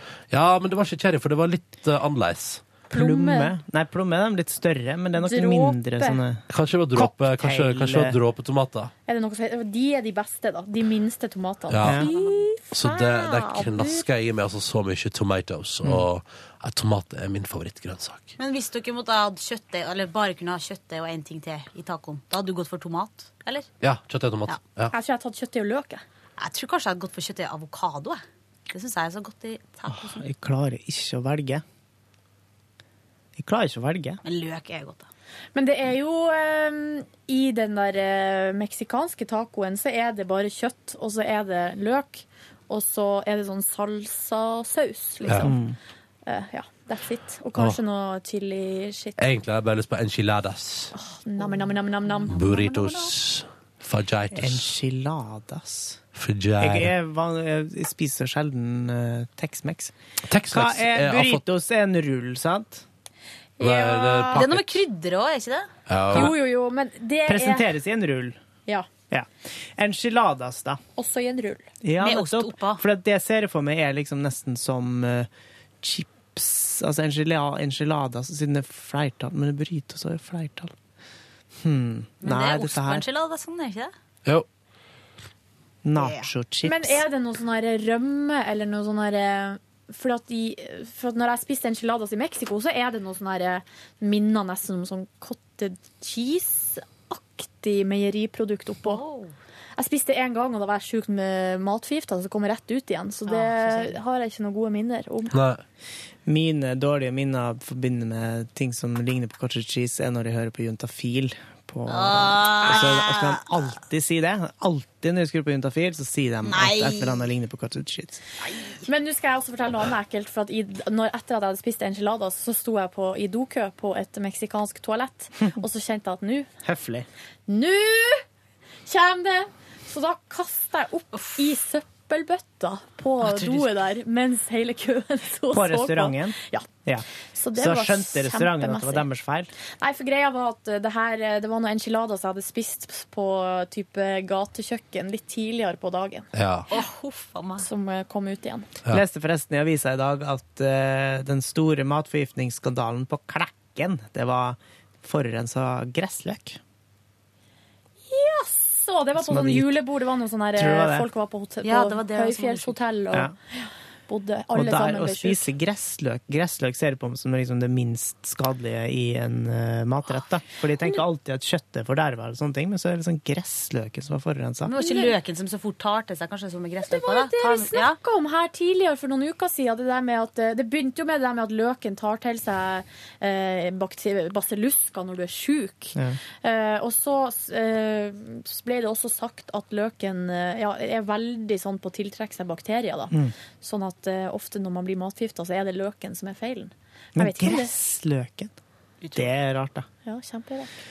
Ja, men det var ikke cherry, for det var litt uh, annerledes. Plomme. Nei, plomme er de litt større, men det er nok Dråpe. mindre sånne Kanskje det var dråpe, kanskje, Cocktail. kanskje det var dråpetomater. Er det noe som heter? De er de beste, da. De minste tomatene. Ja. Fy Så det, Ah, det knasker jeg i meg altså så mye tomatoes. Mm. Og eh, tomat er min favorittgrønnsak. Men hvis dere måtte ha hatt kjøttdeig, eller bare kunne ha kjøttdeig og én ting til i tacoen, da hadde du gått for tomat, eller? Ja, kjøttdeig og tomat. Ja. Jeg tror jeg har tatt kjøttdeig og løk. jeg. Jeg tror kanskje jeg hadde gått for kjøttdeig og avokado. jeg. Det syns jeg er så godt i tacosen. Jeg klarer ikke å velge. Jeg klarer ikke å velge. Men løk er jo godt, da. Men det er jo eh, I den der eh, meksikanske tacoen så er det bare kjøtt, og så er det løk, og så er det sånn salsasaus, liksom. Eh, ja, that's it. Og kanskje Åh. noe chili shit. Egentlig har jeg bare lyst på enchiladas. Nam, nam, nam, nam, nam. Burritos. Fajitas. Enchiladas. Jeg, Fajai. er van- jeg spiser sjelden eh, Tex-Mex. Tex-Mex Hva er- er eh, har fått- eh, burritos? Er en rull, sant? Ja. Det er noe med krydderet òg, er ikke det? Jo, jo, jo, men det er Presenteres i en rull. Ja, Ja. Enchiladas, da. også i en rull. Ja, Med ost nettopp. oppå. For at det jeg ser for meg, er liksom nesten som eh, chips Altså enchila- enchiladas, siden det er flertall. Men det burritos er jo flertall. Hmm. Men Nei, det er ost dette på her enchilada, sånn, er det ikke det? Jo. Nacho chips. Men er det noe sånn her rømme eller noe sånn her for at, de, for at når jeg spiste enchiladas i Mexico, så er det noe sånn her minner nesten om sånn cottage cheese-aktig meieriprodukt oppå. Jeg spiste en gang, og da var jeg sjukt med matforgifta, så kom jeg rett ut igjen. Ah, Så det har jeg ikke noen gode minner om. Nei. Mine dårlige minner forbinder med ting som ligner på cottage cheese, er når jeg hører på Juntafil. På, Ah. og så skal han alltid si det. Alltid når jeg skrur på Juntafil, så sier de Nei. at et eller annet ligner på cottage cheese. Men nå skal jeg også fortelle noe annet ekkelt. For at i, når, etter at jeg hadde spist enchiladas, så sto jeg på, i dokø på et meksikansk toalett, og så kjente jeg at nå Høflig. Nå kommer det! Så da kaster jeg opp i søppelbøtta på doet der, mens hele køen så På så restauranten? Ja. Ja. Så det Så var skjønte restauranten at det var deres kjempemessig. feil. Nei, for greia var at det her eh, Det var noen enchiladas jeg hadde spist på type gatekjøkken litt tidligere på dagen, Ja. Å, huffa meg. som eh, kom ut igjen. Jeg leste forresten i avisa i dag at eh, den store matforgiftningsskandalen på Klekken, det var forurensa gressløk. Så det var på Som sånn hadde gitt- julebord. Det var noen sånne her, eh, Tror det var det. folk var på, hotell, Ja, det på var det som var høyfjellshotell og Ja. bodde Og alle der sammen å ble syke. spise gressløk Gressløk ser jeg på som liksom det minst skadelige i en eh, matrett. da. For de tenker alltid at kjøttet forderver, og sånne ting, men så er det liksom gressløken som er forurensa. Men det var ikke løken som så fort tar til seg, kanskje som med gressløk på var da? jo det Tar- vi snakka om her tidligere for noen uker siden. Det, der med at, eh, det begynte jo med det der med at løken tar til seg eh, bakte- basillusker når du er sjuk. Ja. Eh, og så eh, så ble det også sagt at løken eh, ja, er veldig sånn på å tiltrekke seg bakterier. Da. Sånn at eh, ofte når man blir matforgifta, så er det løken som er feilen. Jeg Men vet ikke om det gressløken, det er rart, da. ja, kjemperart.